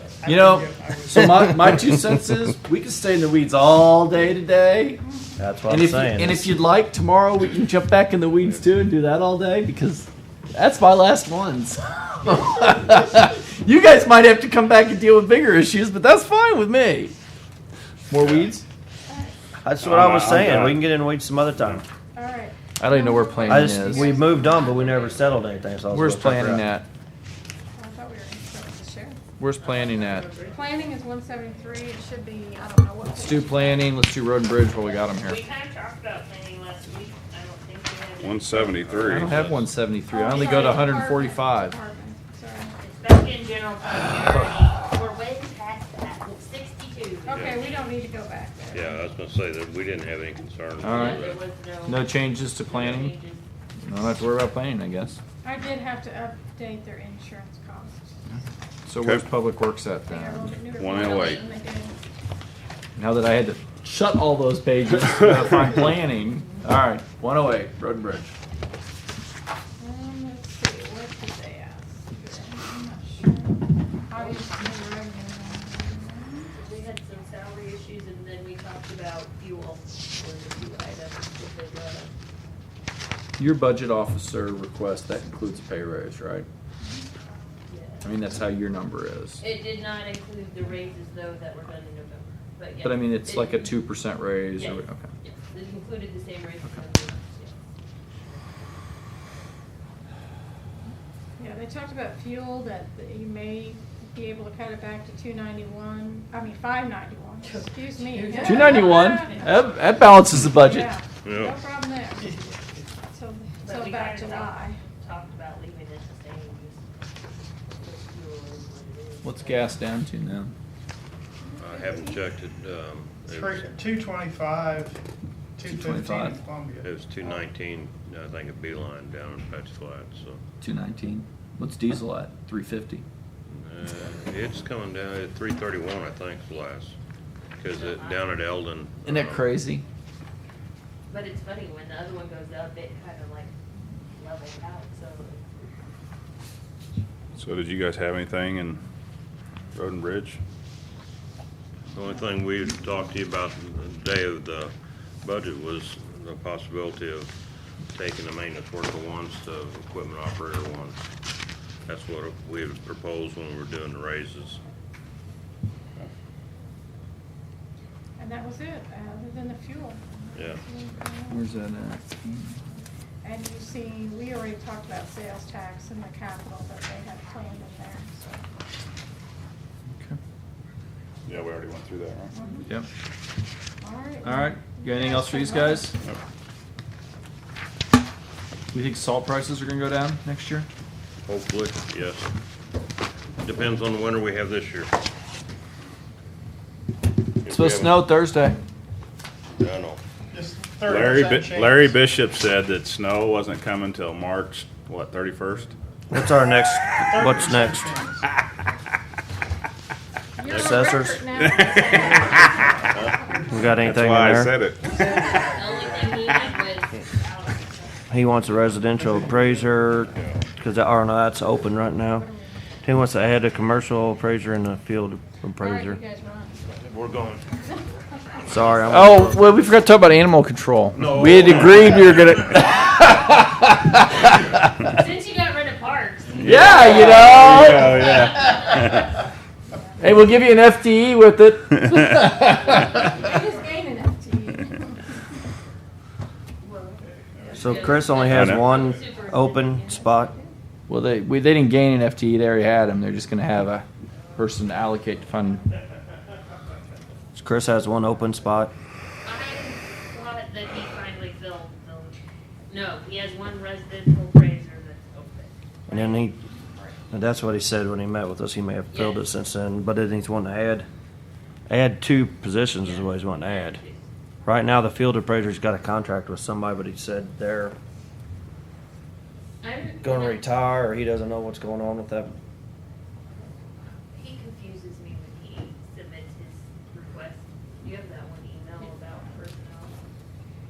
You know, so my, my two cents is we can stay in the weeds all day today. That's what I'm And if, you- saying. and if you'd like, tomorrow we can jump back in the weeds too and do that all day because that's my last ones. you guys might have to come back and deal with bigger issues, but that's fine with me. More weeds? That's what I'm I was not- I'm saying. not- We can get in weeds some other time. Mm-hmm. All right. I don't even know where planning I just is. we moved on, but we never settled anything. So I was Where's a little tougher planning out. at? Well, I thought we were gonna start with the sheriff. Where's planning at? Planning is one seventy-three, it should be, I don't know what. Let's do planning. Let's do road and bridge while we got them We here. kind of talked about planning last week. I don't think we had. One seventy-three. I don't have 173. I only go to 145. Department, sorry. It's back in general fund. We're way past that. It's sixty-two. Okay, we don't need to go back there. Yeah, I was gonna say that we didn't have any concerns. All right. There was no- No changes to planning. No, I have to worry about planning, I guess. I did have to update their insurance costs. So Okay. where's Public Works at They are a then? little bit newer. Um, 108. than they do. Now that I had to shut all those pages uh, from planning. All right, 108, Road and Bridge. Um, let's see, what did they ask? I'm not sure. Obviously, the revenue. We had some salary issues and then we talked about fuel for the two items that they brought up. Your budget officer request, that includes a pay raise, right? I mean, that's how your number is. It did not include the raises though that were done in November, but yeah. But I mean, it's It- like a 2% raise. Yes, Or, okay. yes. It included the same raises. Yeah, they talked about fuel, that you may be able to cut it back to two ninety-one, I mean, five ninety-one, excuse me. 291, that, that balances the budget. Yeah, no Yeah. problem there. So, so about July. Talked about leaving it the same. just fuel is what it is. What's gas down to now? I haven't checked it, um, it was, Two twenty-five, two fifteen 225. in Columbia. it was two nineteen, I think, at Beeline down in Patch Flat, so. 219. What's diesel at? 350. Uh, It's coming down at three thirty-one, I think, is the last, cause it, down at Eldon. Isn't that uh, crazy? But it's funny, when the other one goes up, it kind of like levels out, so. So did you guys have anything in Road and Bridge? The only thing we had talked to you about the day of the budget was the possibility of taking the maintenance worker ones to equipment operator ones. That's what we had proposed when we were doing the raises. And that was it, other than the fuel. Yeah. Where's that at? Mm, And you see, we already talked about sales tax and the capital that they had planned in there, so. Okay. Yeah, we already went through that, right? Yep. All right. All right. You got anything else for these guys? Nope. We think salt prices are gonna go down next year? Hopefully, yes. Depends on the winter we have this year. It's supposed to snow Thursday. I know. Just Larry, thirty Bi- percent chance. Larry Bishop said that snow wasn't coming till March, what, thirty-first? What's our next? What's next? You're on Assessors. record now. We got anything in there? it. The only thing he did was, He wants a residential appraiser because the R and that's open right now. He wants to add a commercial appraiser and a field All right, you appraiser. guys run. We're going. Sorry, I'm. Oh, well, we forgot to talk about animal control. We had agreed we were gonna, since you got rid of parks, yeah, you know? Oh, yeah. Hey, we'll give you an FTE with Oh, it. I just gained an FTE. So Chris only has I know. one open spot. Well, they, we, they didn't gain an FTE, they already had them. They're just gonna have a person to allocate to fund. Chris has one open spot. I'm glad that he finally filled the, no, he has one residential appraiser that's open. And then he, and that's what he said when he met with us. He may have filled it since then, but then he's wanting to add, add two positions is what he's wanting to add. Right now, the field appraiser's got a contract with somebody, but he said they're I'm going to retire, or he doesn't know what's going on with that. He confuses me when he submits his request. You have that one email about personnel.